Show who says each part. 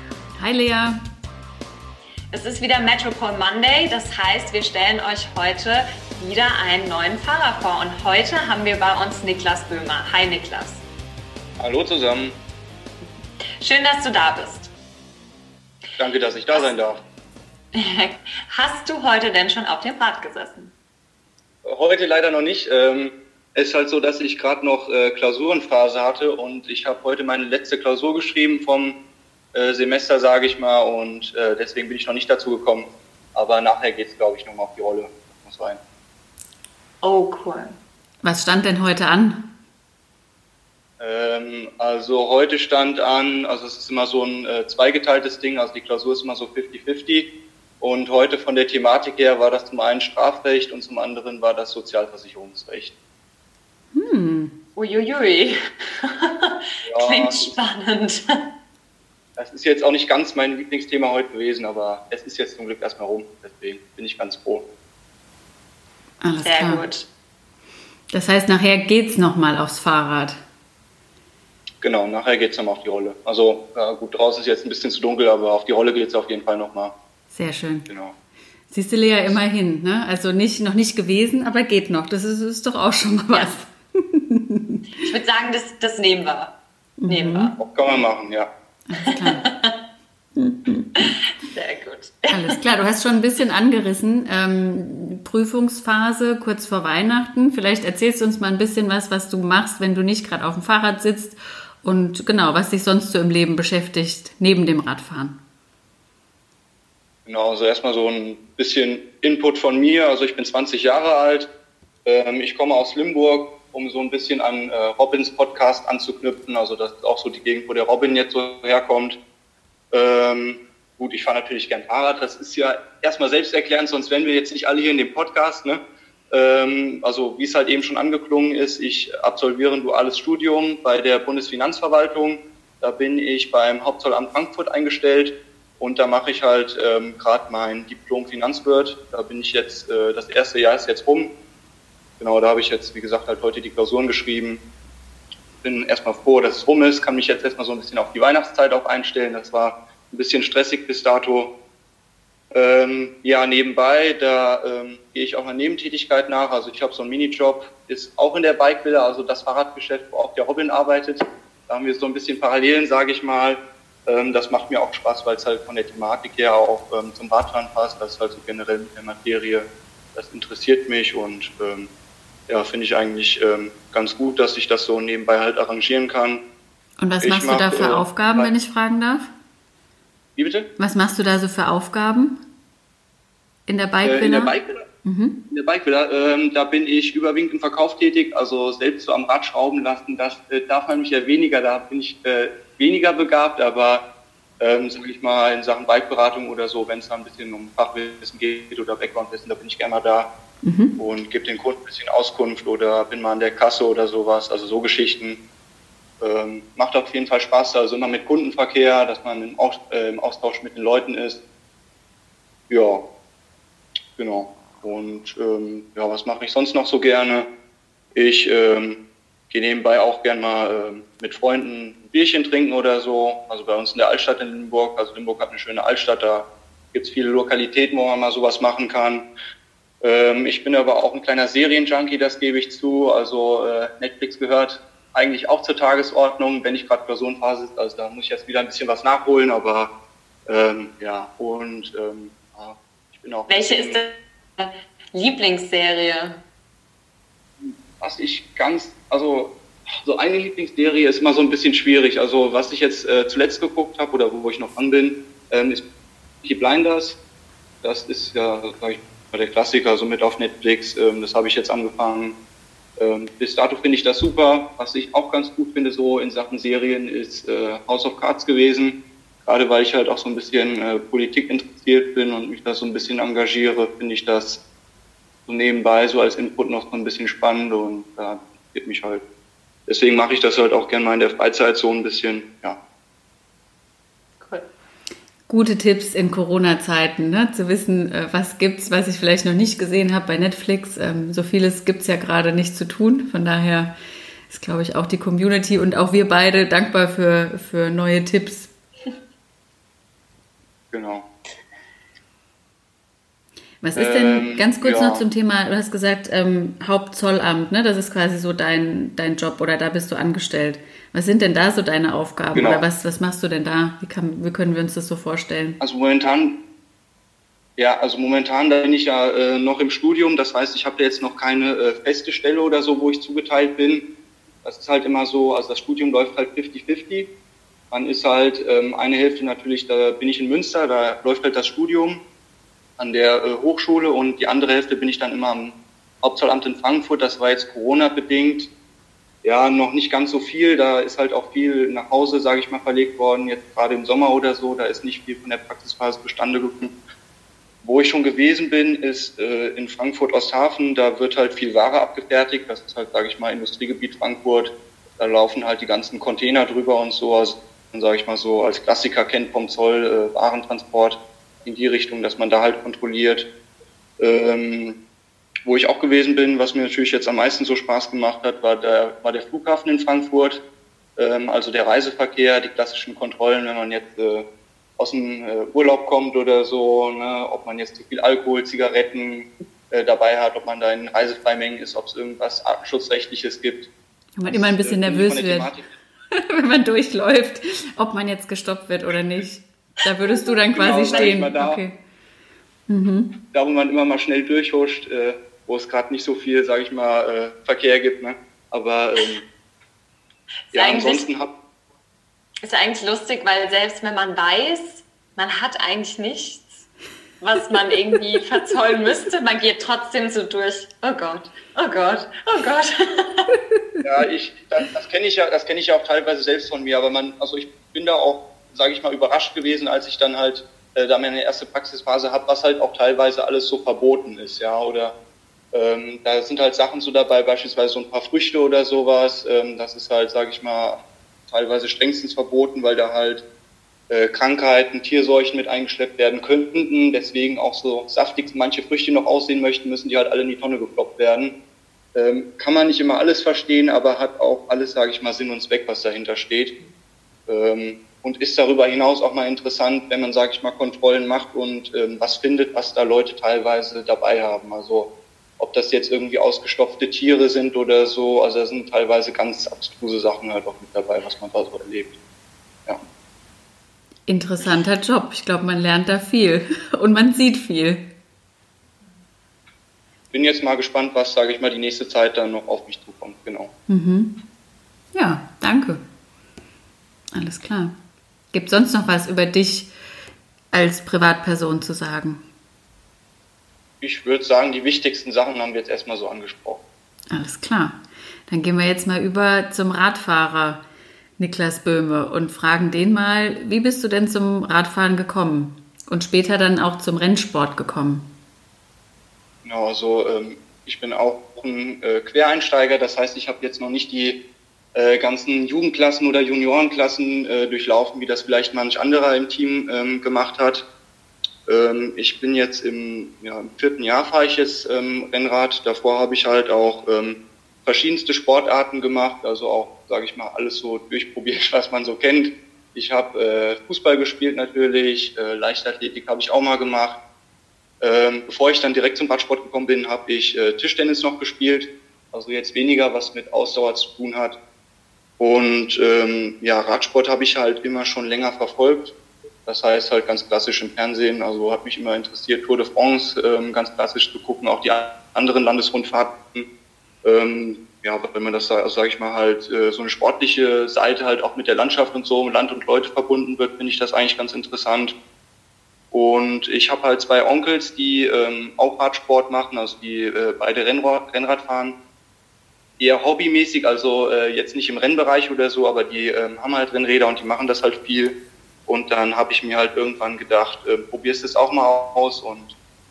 Speaker 1: Hi Lea.
Speaker 2: Es ist wieder Metropole Monday, das heißt, wir stellen euch heute wieder einen neuen Fahrer vor. Und heute haben wir bei uns Niklas Böhmer. Hi Niklas.
Speaker 3: Hallo zusammen.
Speaker 2: Schön, dass du da bist.
Speaker 3: Danke, dass ich da sein darf.
Speaker 2: Hast du heute denn schon auf dem Rad gesessen?
Speaker 3: Heute leider noch nicht. Ähm, es ist halt so, dass ich gerade noch äh, Klausurenphase hatte und ich habe heute meine letzte Klausur geschrieben vom äh, Semester, sage ich mal, und äh, deswegen bin ich noch nicht dazu gekommen. Aber nachher geht es, glaube ich, nochmal auf die Rolle. Muss sein.
Speaker 2: Oh, cool.
Speaker 1: Was stand denn heute an?
Speaker 3: Ähm, also heute stand an, also es ist immer so ein äh, zweigeteiltes Ding, also die Klausur ist immer so 50-50. Und heute von der Thematik her war das zum einen Strafrecht und zum anderen war das Sozialversicherungsrecht.
Speaker 2: Hm. Uiuiui. ja, Klingt spannend.
Speaker 3: Das ist jetzt auch nicht ganz mein Lieblingsthema heute gewesen, aber es ist jetzt zum Glück erstmal rum. Deswegen bin ich ganz froh.
Speaker 1: Alles Sehr klar. gut. Das heißt, nachher geht's nochmal aufs Fahrrad.
Speaker 3: Genau, nachher geht's nochmal auf die Rolle. Also ja, gut, draußen ist jetzt ein bisschen zu dunkel, aber auf die Rolle geht's auf jeden Fall nochmal.
Speaker 1: Sehr schön. Genau. Siehst du, Lea, immerhin. Ne? Also nicht, noch nicht gewesen, aber geht noch. Das ist, ist doch auch schon mal was.
Speaker 2: Ja. ich würde sagen, das, das nehmen wir.
Speaker 3: Mhm. Nehmen wir. Kann man machen, ja. Alles klar.
Speaker 2: Sehr gut.
Speaker 1: Alles klar, du hast schon ein bisschen angerissen. Ähm, Prüfungsphase kurz vor Weihnachten. Vielleicht erzählst du uns mal ein bisschen was, was du machst, wenn du nicht gerade auf dem Fahrrad sitzt und genau, was dich sonst so im Leben beschäftigt, neben dem Radfahren.
Speaker 3: Genau, also erstmal so ein bisschen Input von mir. Also ich bin 20 Jahre alt. Ähm, ich komme aus Limburg, um so ein bisschen an äh, Robins Podcast anzuknüpfen. Also das ist auch so die Gegend, wo der Robin jetzt so herkommt. Ähm, gut, ich fahre natürlich gern Fahrrad. Das ist ja erstmal selbsterklärend, sonst wären wir jetzt nicht alle hier in dem Podcast. Ne? Ähm, also wie es halt eben schon angeklungen ist, ich absolviere ein duales Studium bei der Bundesfinanzverwaltung. Da bin ich beim Hauptzollamt Frankfurt eingestellt und da mache ich halt ähm, gerade mein Diplom Finanzwirt. Da bin ich jetzt, äh, das erste Jahr ist jetzt rum. Genau, da habe ich jetzt, wie gesagt, halt heute die Klausuren geschrieben. Bin erstmal froh, dass es rum ist, kann mich jetzt erstmal so ein bisschen auf die Weihnachtszeit auch einstellen. Das war ein bisschen stressig bis dato. Ähm, ja, nebenbei, da ähm, gehe ich auch einer Nebentätigkeit nach. Also ich habe so einen Minijob, ist auch in der Bikevilla, also das Fahrradgeschäft, wo auch der Robin arbeitet. Da haben wir so ein bisschen Parallelen, sage ich mal. Ähm, das macht mir auch Spaß, weil es halt von der Thematik her auch ähm, zum Radfahren passt. Das ist halt so generell mit der Materie. Das interessiert mich und ähm, ja, finde ich eigentlich ähm, ganz gut, dass ich das so nebenbei halt arrangieren kann.
Speaker 1: Und was ich machst mach, du da für äh, Aufgaben, wenn ich fragen darf?
Speaker 3: Wie bitte?
Speaker 1: Was machst du da so für Aufgaben? In der Bike
Speaker 3: äh, in der Bike mhm. In der Bike ähm, da bin ich überwiegend im Verkauf tätig, also selbst so am Rad schrauben lassen, das äh, darf man mich ja weniger, da bin ich äh, weniger begabt, aber ähm, sage ich mal, in Sachen Bikeberatung oder so, wenn es da ein bisschen um Fachwissen geht oder Backgroundwissen, da bin ich gerne mal da mhm. und gebe den Kunden ein bisschen Auskunft oder bin mal an der Kasse oder sowas, also so Geschichten. Ähm, macht auf jeden Fall Spaß, also immer mit Kundenverkehr, dass man im, Aus, äh, im Austausch mit den Leuten ist. Ja, genau. Und ähm, ja, was mache ich sonst noch so gerne? Ich ähm, gehe nebenbei auch gern mal äh, mit Freunden ein Bierchen trinken oder so. Also bei uns in der Altstadt in Limburg. Also Limburg hat eine schöne Altstadt, da gibt es viele Lokalitäten, wo man mal sowas machen kann. Ähm, ich bin aber auch ein kleiner Serienjunkie, das gebe ich zu. Also äh, Netflix gehört eigentlich auch zur Tagesordnung, wenn ich gerade Personenphase ist. Also da muss ich jetzt wieder ein bisschen was nachholen, aber ähm, ja, und ähm, ich bin auch.
Speaker 2: Welche ist deine Lieblingsserie?
Speaker 3: Was ich ganz also so eine Lieblingsserie ist immer so ein bisschen schwierig. Also was ich jetzt äh, zuletzt geguckt habe oder wo ich noch dran bin, ähm, ist Peaky Blinders. Das ist ja, sag ich mal, der Klassiker, so mit auf Netflix. Ähm, das habe ich jetzt angefangen. Ähm, bis dato finde ich das super. Was ich auch ganz gut finde, so in Sachen Serien, ist äh, House of Cards gewesen. Gerade weil ich halt auch so ein bisschen äh, Politik interessiert bin und mich da so ein bisschen engagiere, finde ich das so nebenbei so als Input noch so ein bisschen spannend und da interessiert mich halt. Deswegen mache ich das halt auch gerne mal in der Freizeit so ein bisschen, ja.
Speaker 1: Cool. gute Tipps in Corona-Zeiten, ne? zu wissen, äh, was gibt's, was ich vielleicht noch nicht gesehen habe bei Netflix. Ähm, so vieles gibt's ja gerade nicht zu tun. Von daher ist, glaube ich, auch die Community und auch wir beide dankbar für, für neue Tipps.
Speaker 3: Genau.
Speaker 1: Was ist denn, ähm, ganz kurz ja. noch zum Thema, du hast gesagt, ähm, Hauptzollamt, ne? das ist quasi so dein, dein Job oder da bist du angestellt. Was sind denn da so deine Aufgaben genau. oder was, was machst du denn da? Wie, kann, wie können wir uns das so vorstellen?
Speaker 3: Also momentan, ja, also momentan da bin ich ja äh, noch im Studium, das heißt, ich habe jetzt noch keine äh, feste Stelle oder so, wo ich zugeteilt bin. Das ist halt immer so, also das Studium läuft halt 50-50. Man ist halt ähm, eine Hälfte natürlich, da bin ich in Münster, da läuft halt das Studium an der äh, Hochschule und die andere Hälfte bin ich dann immer am Hauptzollamt in Frankfurt. Das war jetzt Corona-bedingt. Ja, noch nicht ganz so viel. Da ist halt auch viel nach Hause, sage ich mal, verlegt worden. Jetzt gerade im Sommer oder so, da ist nicht viel von der Praxisphase bestande gekommen. Wo ich schon gewesen bin, ist äh, in Frankfurt-Osthafen. Da wird halt viel Ware abgefertigt. Das ist halt, sage ich mal, Industriegebiet Frankfurt. Da laufen halt die ganzen Container drüber und so. Also, sage ich mal so, als Klassiker kennt vom Zoll äh, Warentransport in die Richtung, dass man da halt kontrolliert. Ähm, wo ich auch gewesen bin, was mir natürlich jetzt am meisten so Spaß gemacht hat, war der, war der Flughafen in Frankfurt. Ähm, also der Reiseverkehr, die klassischen Kontrollen, wenn man jetzt äh, aus dem äh, Urlaub kommt oder so, ne, ob man jetzt zu viel Alkohol, Zigaretten äh, dabei hat, ob man da in Reisefreimengen ist, ob es irgendwas Artenschutzrechtliches gibt.
Speaker 1: Wenn man immer ein bisschen äh, nervös wird, wenn man durchläuft, ob man jetzt gestoppt wird oder nicht. Da würdest du dann quasi genau, stehen.
Speaker 3: Da, okay. mhm. da, wo man immer mal schnell durchhuscht, äh, wo es gerade nicht so viel, sage ich mal, äh, Verkehr gibt. Ne? Aber ähm, ja, ansonsten hab
Speaker 2: ist eigentlich lustig, weil selbst wenn man weiß, man hat eigentlich nichts, was man irgendwie verzollen müsste, man geht trotzdem so durch. Oh Gott, oh Gott, oh Gott.
Speaker 3: ja, ich, das, das kenne ich ja, das kenne ich ja auch teilweise selbst von mir, aber man, also ich bin da auch sage ich mal, überrascht gewesen, als ich dann halt äh, da meine erste Praxisphase habe, was halt auch teilweise alles so verboten ist, ja, oder ähm, da sind halt Sachen so dabei, beispielsweise so ein paar Früchte oder sowas, ähm, das ist halt, sage ich mal, teilweise strengstens verboten, weil da halt äh, Krankheiten, Tierseuchen mit eingeschleppt werden könnten, deswegen auch so saftig manche Früchte noch aussehen möchten, müssen die halt alle in die Tonne geploppt werden. Ähm, kann man nicht immer alles verstehen, aber hat auch alles, sage ich mal, Sinn und Zweck, was dahinter steht. Ähm, und ist darüber hinaus auch mal interessant, wenn man, sage ich mal, Kontrollen macht und ähm, was findet, was da Leute teilweise dabei haben. Also ob das jetzt irgendwie ausgestopfte Tiere sind oder so, also da sind teilweise ganz abstruse Sachen halt auch mit dabei, was man da so erlebt. Ja.
Speaker 1: Interessanter Job. Ich glaube, man lernt da viel und man sieht viel.
Speaker 3: Bin jetzt mal gespannt, was, sage ich mal, die nächste Zeit dann noch auf mich zukommt. Genau.
Speaker 1: Mhm. Ja, danke. Alles klar. Gibt sonst noch was über dich als Privatperson zu sagen?
Speaker 3: Ich würde sagen, die wichtigsten Sachen haben wir jetzt erstmal so angesprochen.
Speaker 1: Alles klar. Dann gehen wir jetzt mal über zum Radfahrer Niklas Böhme und fragen den mal, wie bist du denn zum Radfahren gekommen und später dann auch zum Rennsport gekommen?
Speaker 3: Genau, also ähm, ich bin auch ein äh, Quereinsteiger, das heißt, ich habe jetzt noch nicht die äh, ganzen Jugendklassen oder Juniorenklassen äh, durchlaufen, wie das vielleicht manch anderer im Team ähm, gemacht hat. Ähm, ich bin jetzt im, ja, im vierten Jahr fahre ich jetzt ähm, Rennrad. Davor habe ich halt auch ähm, verschiedenste Sportarten gemacht, also auch, sage ich mal, alles so durchprobiert, was man so kennt. Ich habe äh, Fußball gespielt natürlich, äh, Leichtathletik habe ich auch mal gemacht. Ähm, bevor ich dann direkt zum Radsport gekommen bin, habe ich äh, Tischtennis noch gespielt. Also jetzt weniger, was mit Ausdauer zu tun hat. Und ähm, ja, Radsport habe ich halt immer schon länger verfolgt. Das heißt halt ganz klassisch im Fernsehen. Also hat mich immer interessiert, Tour de France ähm, ganz klassisch zu gucken, auch die anderen Landesrundfahrten. Ähm, ja, wenn man das, also sage ich mal, halt äh, so eine sportliche Seite halt auch mit der Landschaft und so, Land und Leute verbunden wird, finde ich das eigentlich ganz interessant. Und ich habe halt zwei Onkels, die ähm, auch Radsport machen, also die äh, beide Rennrad, Rennrad fahren eher hobbymäßig, also äh, jetzt nicht im Rennbereich oder so, aber die ähm, haben halt Rennräder und die machen das halt viel. Und dann habe ich mir halt irgendwann gedacht, äh, probierst es auch mal aus. Und